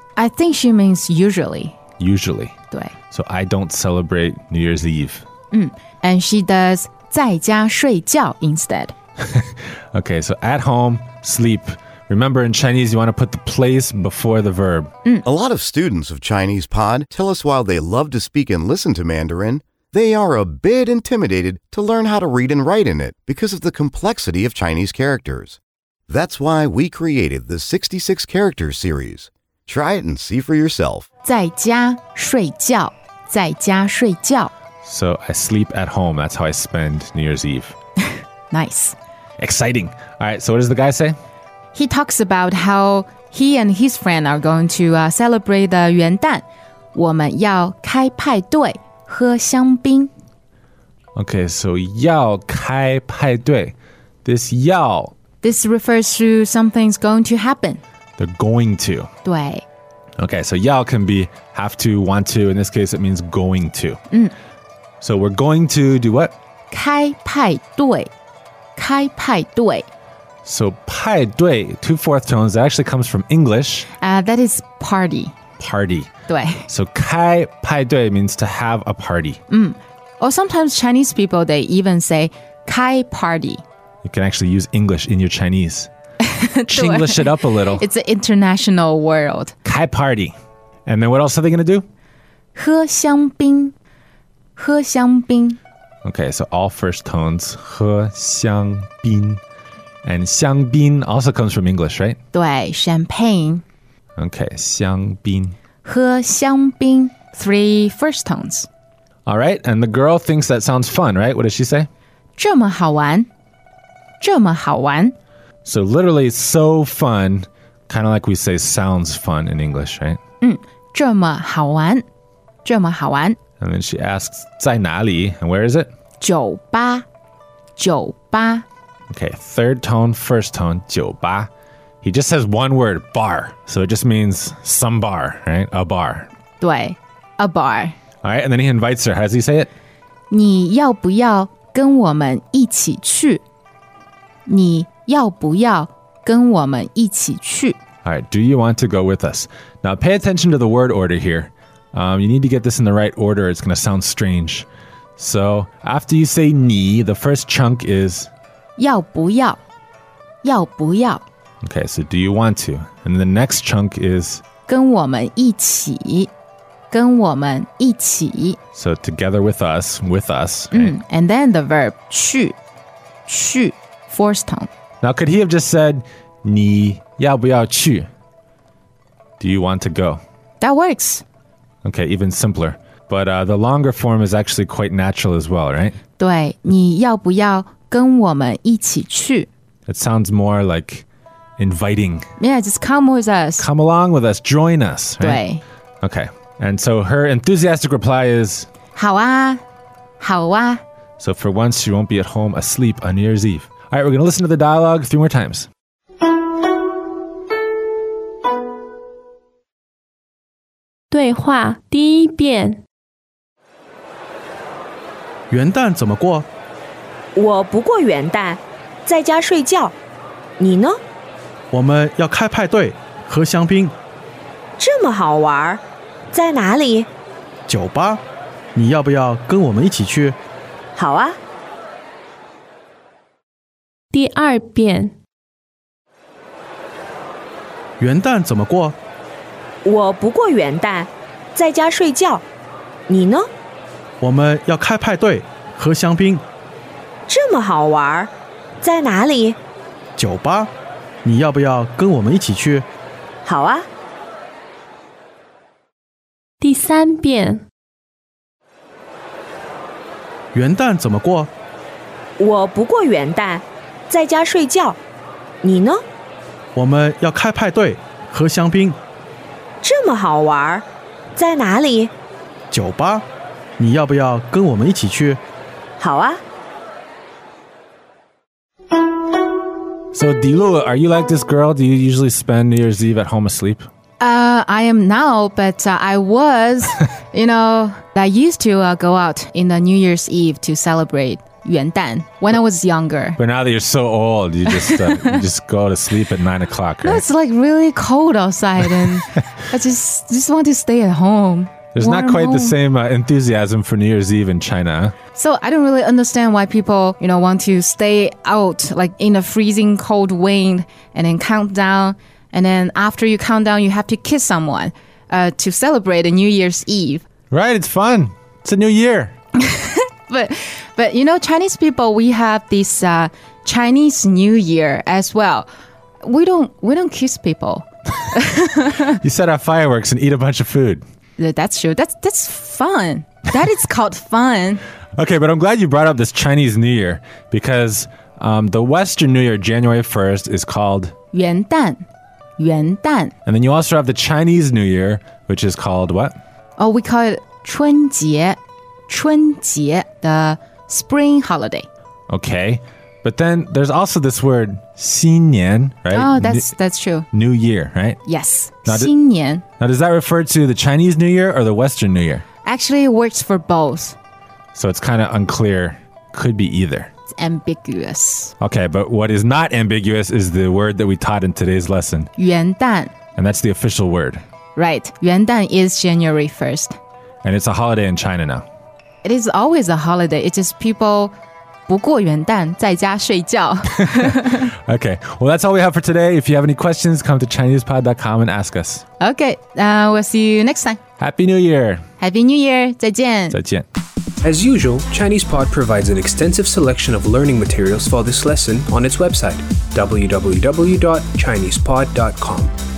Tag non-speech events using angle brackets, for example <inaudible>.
I think she means usually。 Usually. 对 So I don't celebrate New Year's Eve. ，and she does 在家睡觉 instead。 Okay, so at home, sleep. Remember in Chinese, you want to put the place before the verb. A lot of students of Chinese Pod tell us while they love to speak and listen to Mandarin, they are a bit intimidated to learn how to read and write in it because of the complexity of Chinese characters. That's why we created the 66 characters series. Try it and see for yourself. 在家睡觉，在家睡觉。 So I sleep at home. That's how I spend New Year's Eve. Nice. Exciting. All right, so what does the guy say? He talks about how he and his friend are going to uh, celebrate the 元旦。我们要开派对，喝香槟。 Okay, so 要开派对. This 要, This refers to something's going to happen. they're going to. 对 Okay, so 要 can be have to, want to. In this case, it means going to. So we're going to do what? 开派对，开派对。 So 派对, two fourth tones, that actually comes from English, Uh, that is party. party. 对 So 开派对 means to have a party. Or sometimes Chinese people they even say 开 party. You can actually use English in your Chinese. Chinglish it up a <laughs> little. It's an international world. 开 party. And then what else are they going to do? 喝香槟，喝香槟。 Okay, so all first tones. 喝香槟. And 香槟 also comes from English, right? 对，champagne。 Okay, 香槟.喝香槟。Three first tones. All right, and the girl thinks that sounds fun, right? What does she say? 这么好玩，这么好玩。 So literally, so fun, kind of like we say sounds fun in English, right? 这么好玩，这么好玩。 And then she asks, 在哪里? And where is it? 酒吧，酒吧， Okay, third tone, first tone, 酒吧. He just says one word, bar. So it just means some bar, right? A bar. 对，a bar。 All right, and then he invites her. How does he say it? 你要不要跟我们一起去？你要不要跟我们一起去？ All right, do you want to go with us? Now pay attention to the word order here. Um, you need to get this in the right order. It's going to sound strange. So after you say 你, the first chunk is 要不要？要不要 okay, so do you want to? And the next chunk is 跟我们一起？跟我们一起。 so together with us, with us. right? 嗯，and Mm. then the verb 去，去，fourth tone。 Now, could he have just said, 你要不要去? Do you want to go? That works. Okay, even simpler. But uh, the longer form is actually quite natural as well, right? 对，你要不要跟我们一起去 It sounds more like inviting. ？Yeah, just come with us. Come along with us, join us. Right? 对， Okay. And so her enthusiastic reply is 好啊，好啊。 so for once she won't be at home asleep on New Year's Eve. All right, we're going to listen to the dialogue three more times. 对话第一遍，元旦怎么过？我不过元旦在家睡觉，你呢？我们要开派对，喝香槟，这么好玩儿，在哪里？酒吧。你要不要跟我们一起去？好啊，第二遍，元旦怎么过？我不过元旦在家睡觉，你呢？我们要开派对，喝香槟，这么好玩儿，在哪里？酒吧，你要不要跟我们一起去？好啊，第三遍，元旦怎么过？我不过元旦，在家睡觉。你呢？我们要开派对，喝香槟，这么好玩儿，在哪里？酒吧，你要不要跟我们一起去？好啊， So, Dilu, are you like this girl? Do you usually spend New Year's Eve at home asleep? Uh, I am now, but uh, I <laughs> was, you know, I used to uh, go out in the New Year's Eve to celebrate Yuan Dan when I was younger. But now that you're so old, you just uh, <laughs> you just go to sleep at nine o'clock, No, right? it's like really cold <laughs> outside, and I just just want to stay at home. There's not warm quite the home. same uh, enthusiasm for New Year's Eve in China. huh? So I don't really understand why people, you know, want to stay out like in the freezing cold wind and then count down, and then after you count down, you have to kiss someone uh, to celebrate a New Year's Eve. Right? It's fun. It's a new year. but but you know chinese people we have this uh, chinese new year as well we don't we don't kiss people You set out fireworks and eat a bunch of food. Th- that's true that's that's fun that is called fun Okay, but I'm glad you brought up this Chinese New Year because um, the Western New Year, January 1st, is called, 元旦,元旦. and then you also have the Chinese New Year, which is called what? oh we call it 春节,春节, the spring holiday Okay. But then there's also this word, 新年, right? oh New- that's that's true New Year, right? yes Now do- 新年 Now, does that refer to the Chinese New Year or the Western New Year? actually it works for both So it's kind of unclear. Could be either. it's ambiguous Okay, but what is not ambiguous is the word that we taught in today's lesson, 元旦 and that's the official word. right 元旦 is january 1st And it's a holiday in China now. It is always a holiday. It's just people 不过元旦在家睡觉。 <laughs> Okay, well, that's all we have for today. If you have any questions, come to ChinesePod.com and ask us. okay, uh, we'll see you next time. Happy New Year! Happy New Year! 再见。再见. As usual, ChinesePod provides an extensive selection of learning materials for this lesson on its website, www.chinesepod.com.